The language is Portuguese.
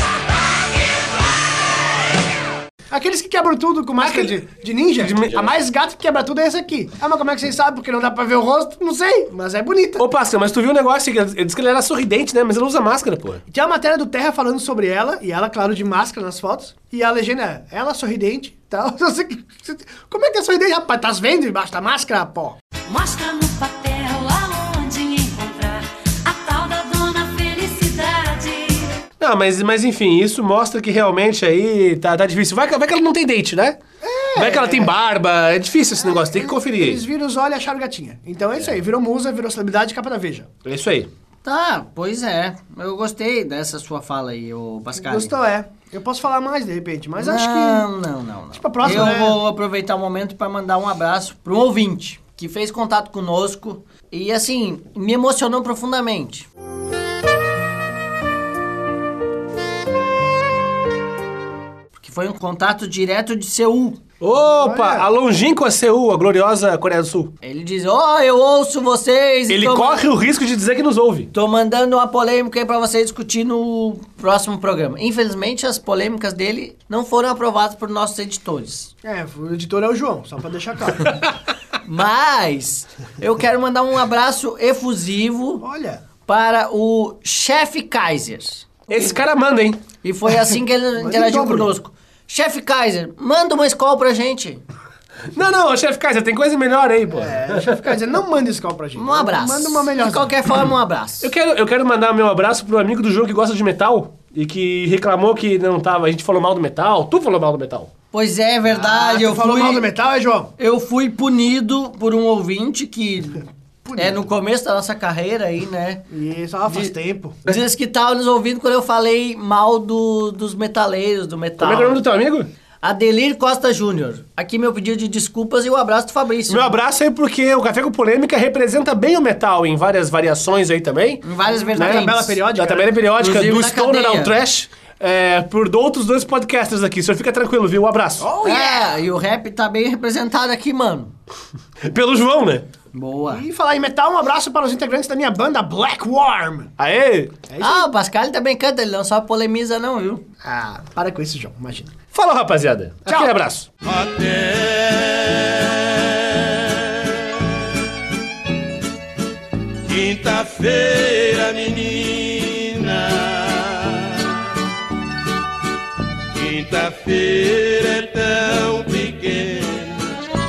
Aqueles que quebram tudo com máscara de, de ninja. A mais gata que quebra tudo é essa aqui. Ah, mas como é que vocês sabem? Porque não dá pra ver o rosto? Não sei, mas é bonita. Ô, Pascal, mas tu viu o negócio? que Ele disse que ele era sorridente, né? Mas ele usa máscara, pô. Tinha uma matéria do Terra falando sobre ela, e ela, claro, de máscara nas fotos. E a legenda é, ela sorridente tal. Como é que é sorridente, rapaz? Tá vendo embaixo da máscara, pô? Mostra no papel Não, mas, mas enfim, isso mostra que realmente aí tá, tá difícil. Vai, que- vai que ela não tem dente, né? Vai que ela tem barba. É difícil esse negócio, tem que conferir. Eles viram os olhos e acharam gatinha. Então é isso aí, virou musa, virou celebridade e capa da Veja. É isso aí. Tá, pois é. Eu gostei dessa sua fala aí, ô Pascal. Gostou, é. Eu posso falar mais de repente, mas não, acho que. Não, não, não. Tipo, a próxima, Eu né? vou aproveitar o momento para mandar um abraço para um ouvinte que fez contato conosco e, assim, me emocionou profundamente. Porque foi um contato direto de Seul. Opa, a longínqua Seul, a gloriosa Coreia do Sul. Ele diz, ó, eu ouço vocês. e Ele tô corre o risco de dizer que nos ouve. Tô mandando uma polêmica aí pra vocês discutir no próximo programa. Infelizmente, as polêmicas dele não foram aprovadas por nossos editores. É, o editor é o João, só pra deixar claro. Mas eu quero mandar um abraço efusivo Olha. para o chefe Kaiser. Esse cara manda, hein? E foi assim que ele interagiu dobro. conosco. Chefe Kaiser, manda uma escola pra gente. Não, não, chefe Kaiser, tem coisa melhor aí, pô. É, chefe Kaiser, não manda esse call pra gente. Um abraço. Manda uma melhor. De qualquer forma, um abraço. Eu quero, eu quero mandar meu abraço pro amigo do jogo que gosta de metal e que reclamou que não tava. A gente falou mal do metal. Tu falou mal do metal. Pois é, Ah, verdade. tu eu falou fui, mal do metal, é, João? Eu fui punido por um ouvinte que é no começo da nossa carreira aí, né? E só faz tempo. Diz que tava nos ouvindo quando eu falei mal do, dos metaleiros, do metal. Como é que é o nome do teu amigo? Adelir Costa Júnior. Aqui meu pedido de desculpas e o abraço do Fabrício. Meu abraço aí porque o Café com Polêmica representa bem o metal em várias variações aí também. Em várias Né? vertentes. Tabela periódica. Da tabela periódica, Inclusive do na Stoner ao Trash. É, por outros dois podcasters aqui. O senhor fica tranquilo, viu? Um abraço. Oh, É, e o rap tá bem representado aqui, mano. Pelo João, né? Boa. E falar em metal, um abraço para os integrantes da minha banda Black Worm. Aê! Ah, o Pascal também canta, ele não só polemiza não, viu? Ah, para com isso, João, imagina. Falou, rapaziada. Tchau. Aquele abraço. Quinta-feira, menina. Quinta-feira